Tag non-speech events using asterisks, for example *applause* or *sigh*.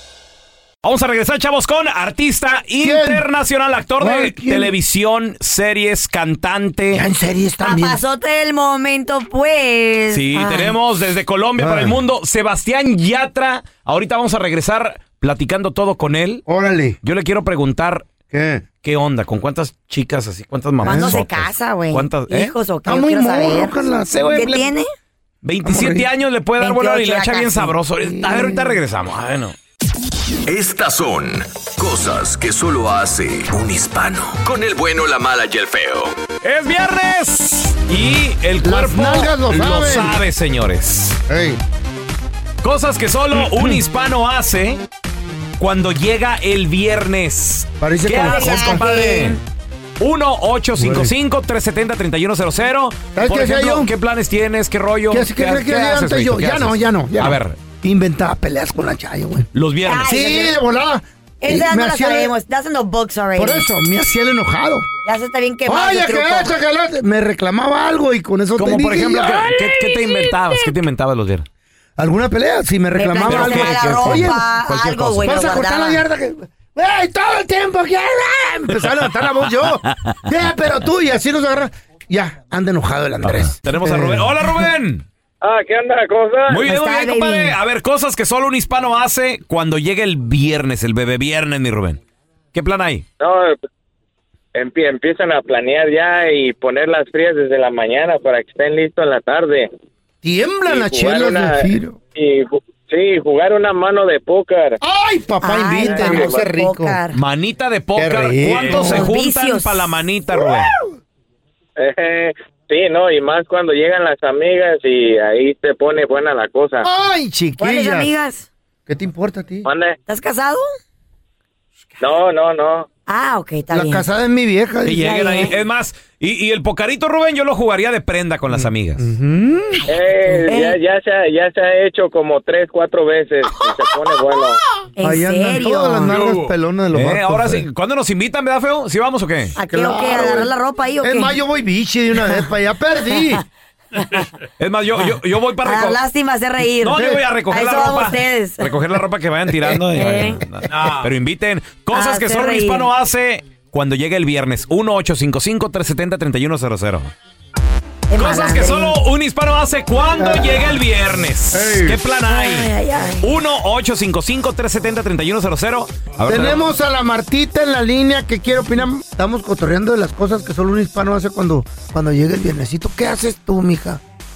Vamos a regresar, chavos, con artista internacional, actor de televisión, series, cantante. en series Papazote el momento, pues. Sí, Ay. tenemos desde Colombia para el mundo Sebastián Yatra. Ahorita vamos a regresar platicando todo con él. Órale. Yo le quiero preguntar. ¿Qué? onda? ¿Con cuántas chicas así? ¿Cuántas mamás? ¿Cuándo se casa, güey? ¿Cuántas? eh? ¿Hijos o qué? Yo quiero saber. ¿Qué tiene? 27 Vamos, años le puede dar vuelo a la 28 ya hilacha bien casi. sabroso. A ver, ahorita regresamos. Ah, A ver, no. Estas son cosas que solo hace un hispano. Con el bueno, la mala y el feo. ¡Es viernes! Y el cuerpo nalgas lo saben. sabe, señores. Cosas que solo un hispano hace cuando llega el viernes. Parece ¿Qué como haces, Jorge. compadre? 1-855-370-3100. ¿Sabes Por qué hacía ejemplo, yo? ¿qué planes tienes? ¿Qué rollo? ¿Qué haces? ¿Qué, qué, qué haces, antes Feito? yo? ¿Qué Ya haces? no, ya no, ya A no. ver, Inventaba peleas con la chayo, güey. los viernes. Sí, de volada. Esa Y ya me no la hacía- sabemos. That's in the books already. Por eso, me hacía el enojado. Ya se está bien quemado. Oye, ese que truco. esto, que lo otro. Me reclamaba algo y con eso Como te por dije, ejemplo, ay, ¿qué, qué- qué te inventabas? ¿Qué te inventabas los viernes? ¿Alguna pelea? Si me *laughs* reclamaba planchaba algo. la ropa, Oye, cualquier algo, cosa. güey, Vas lo a cortar guardaba. la yarda que... ¡Ey, todo el tiempo! *laughs* que Empezaba a levantar la voz yo. Ya, pero tú, y así nos agarra. Ya, anda enojado el Andrés. *laughs* Tenemos a Rubén. ¡Hola, Rubén! Ah, ¿qué onda? *laughs* ¿Cómo estás? Muy bien, muy bien, compadre. A ver, cosas que solo un hispano hace cuando llega el viernes, el bebé viernes, mi Rubén. ¿Qué plan hay? No, empie- empiezan a planear ya y poner las frías desde la mañana para que estén listos en la tarde. Tiemblan Y jugar las chelas una- de Firo. Y, ju- sí, jugar una mano de póker. ¡Ay, papá, Ay, invita! mano no de sé rico. Manita de póker. rico. ¿Cuántos se Los juntan vicios. para la manita, Rubén? Eh, *laughs* sí, no, y más cuando llegan las amigas y ahí se pone buena la cosa. ¡Ay, chiquilla! ¿Cuáles amigas? ¿Qué te importa a ti? Mande. ¿Estás casado? No, no, no. Ah, ok, está La bien. casada es mi vieja. Que lleguen ahí. Es más, y, y el pocarito, Rubén, yo lo jugaría de prenda con las amigas. Mm. Eh, ya, ya, se ha, ya se ha hecho como tres, cuatro veces y se pone bueno. Ahí andan todas las nalgas pelonas de los Eh, vatos, ahora güey. sí, ¿cuándo nos invitan, verdad, feo? ¿Sí vamos o qué? ¿A qué o qué? ¿A agarrar la ropa ahí o qué? Es más, yo voy biche de una vez para allá. *laughs* ¡Perdí! Es más, yo, yo, yo voy para A dar recoger. Ah, lástima hacer reír. No, yo voy a recoger Ahí la son ropa. ustedes. Recoger la ropa que vayan tirando. y- *laughs* Eh. No, Pero inviten. Cosas que Hacer solo un reír. hispano hace cuando llega el viernes. 1-855-370-3100. Cosas que solo un hispano hace cuando llega el viernes. Ey. ¿Qué plan Ay, hay? ay, ay. 1-855-370-3100. *laughs* A ver, Tenemos a la Martita en la línea que quiere opinar. Estamos cotorreando de las cosas que solo un hispano hace cuando, cuando llega el viernesito. ¿Qué haces tú, mija?